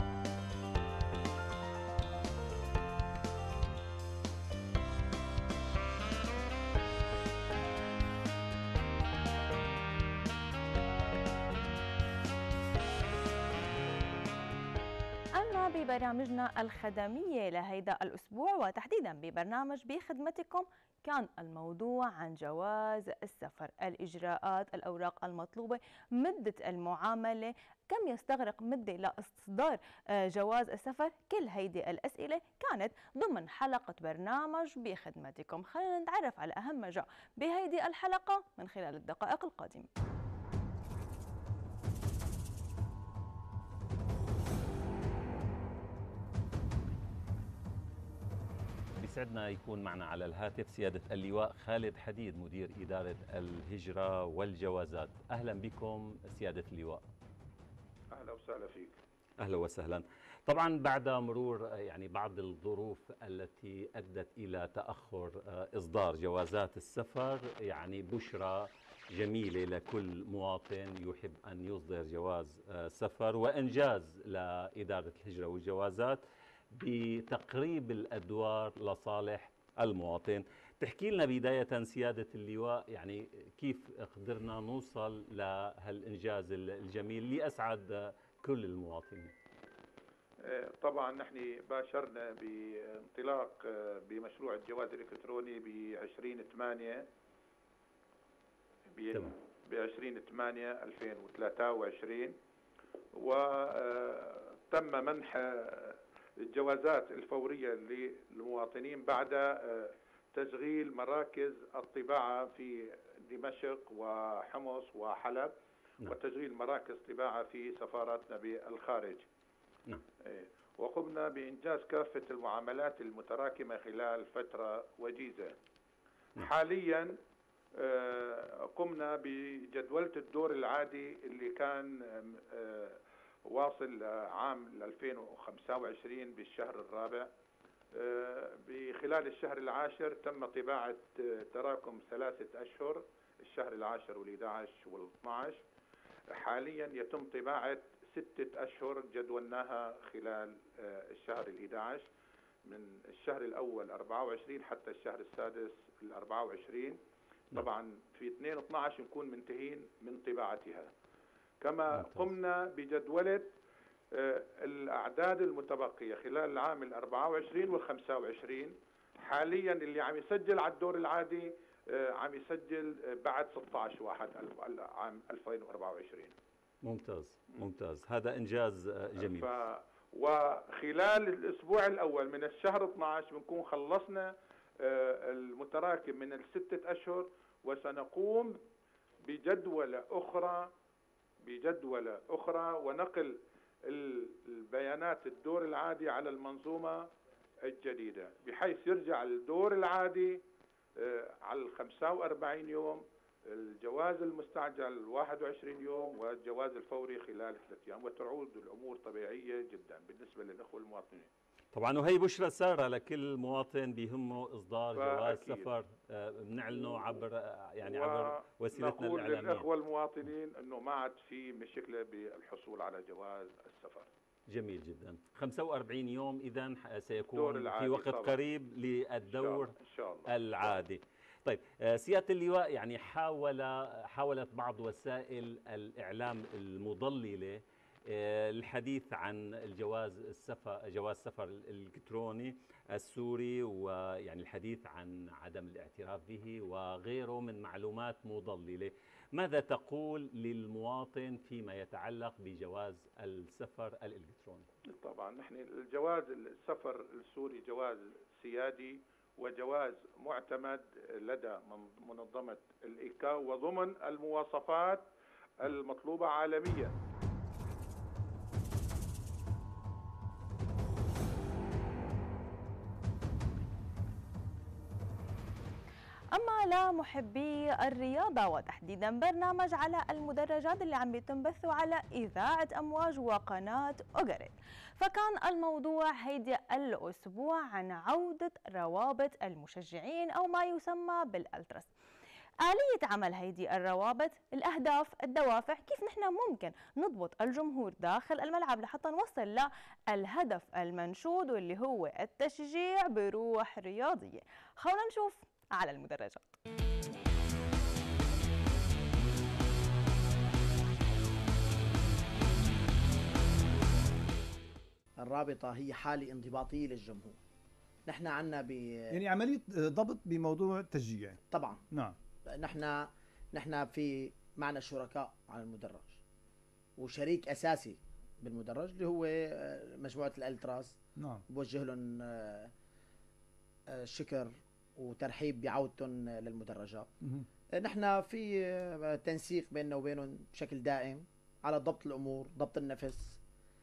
ببرامجنا الخدمية لهيدا الأسبوع وتحديدا ببرنامج بخدمتكم كان الموضوع عن جواز السفر الإجراءات الأوراق المطلوبة مدة المعاملة كم يستغرق مدة لإصدار آه، جواز السفر كل هيدي الأسئلة كانت ضمن حلقة برنامج بخدمتكم. خلينا نتعرف على أهم ما جاء بهيدي الحلقة من خلال الدقائق القادمة. بيسعدنا يكون معنا على الهاتف سيادة اللواء خالد حديد مدير إدارة الهجرة والجوازات. أهلا بكم سيادة اللواء. أهلا وسهلا فيك. أهلا وسهلا. طبعا بعد مرور آه، يعني بعض الظروف التي أدت إلى تأخر آه، إصدار جوازات السفر يعني بشرى جميلة لكل مواطن يحب أن يصدر جواز آه، سفر وإنجاز لإدارة الهجرة والجوازات. بتقريب الأدوار لصالح المواطن تحكي لنا بداية سيادة اللواء يعني كيف قدرنا نوصل لهالإنجاز الجميل اللي أسعد آه، كل المواطنين آه، طبعا نحن باشرنا بانطلاق آه، بمشروع الجواز الإلكتروني ب 20 8 ب تمام. ب 20 8 2023 وتم منح الجوازات الفورية للمواطنين بعد آه، تشغيل مراكز الطباعة في دمشق وحمص وحلب نعم. وتشغيل مراكز طباعة في سفاراتنا بالخارج نعم. إيه. وقمنا بإنجاز كافة المعاملات المتراكمة خلال فترة وجيزة نعم. حاليا آه، قمنا بجدولة الدور العادي اللي كان آه، واصل عام 2025 بالشهر الرابع. آه، بخلال الشهر العاشر تم طباعة آه، تراكم ثلاثة أشهر الشهر العاشر وال11 وال12 حاليا يتم طباعة ستة أشهر جدولناها خلال آه، الشهر ال11 من الشهر الأول 24 حتى الشهر السادس ال 24 طبعا في 2 12 نكون منتهين من طباعتها. كما. قمنا بجدولة آه، الأعداد المتبقية خلال العام ال 24 وال 25 حاليا اللي عم يسجل على الدور العادي آه، عم يسجل آه، بعد 16 واحد عام 2024 ممتاز ممتاز. هذا إنجاز آه، جميل. ف وخلال الأسبوع الأول من الشهر 12 بنكون خلصنا المتراكم من الستة أشهر وسنقوم بجدولة أخرى بجدولة أخرى ونقل ال- البيانات الدور العادي على المنظومة الجديدة بحيث يرجع الدور العادي آه، على ال 45 يوم الجواز المستعجل 21 يوم والجواز الفوري خلال ثلاث أيام وتعود الأمور طبيعية جدا بالنسبة للإخوة المواطنين. طبعا وهي بشرى سارة لكل مواطن بيهمه إصدار جواز. سفر آه، بنعلنه عبر آه، يعني عبر وسيلتنا نقول الإعلامية للاخوه المواطنين إنه ما عاد في مشكلة بالحصول على جواز السفر. جميل جدا 45 يوم اذا الدور سيكون في وقت طبعاً. قريب إن شاء للدور الله- إن شاء الله. العادي طيب آه، سيادة اللواء يعني حاول حاولت بعض وسائل الإعلام المضللة آه، الحديث عن الجواز السفر جواز السفر الإلكتروني السوري ويعني الحديث عن عدم الاعتراف به وغيره من معلومات مضللة. ماذا تقول للمواطن فيما يتعلق بجواز السفر الإلكتروني؟ طبعا نحن الجواز السفر السوري جواز سيادي وجواز معتمد لدى من- منظمة الإيكاو وضمن المواصفات المطلوبة عالميا. أما لمحبي الرياضة وتحديدا برنامج على المدرجات اللي عم بيتم بثه على إذاعة أمواج وقناة أوغريد فكان الموضوع هيدي الأسبوع عن عودة روابط المشجعين أو ما يسمى بالألترس آلية عمل هيدي الروابط الأهداف الدوافع كيف نحن ممكن نضبط الجمهور داخل الملعب لحتى نوصل للهدف المنشود واللي هو التشجيع بروح رياضية. خلونا نشوف على المدرجات. الرابطة هي حالة انضباطية للجمهور. نحن عنا ب يعني عملية ضبط بموضوع التشجيع طبعا. نعم. نحن نحن في معنا شركاء على المدرج. وشريك أساسي بالمدرج اللي هو آه، مجموعة الألتراس. نعم. بوجه لهم آه، آه، شكر وترحيب بعودتهم للمدرجات مهم. نحن في آه، تنسيق بيننا وبينهم بشكل دائم على ضبط الأمور ضبط النفس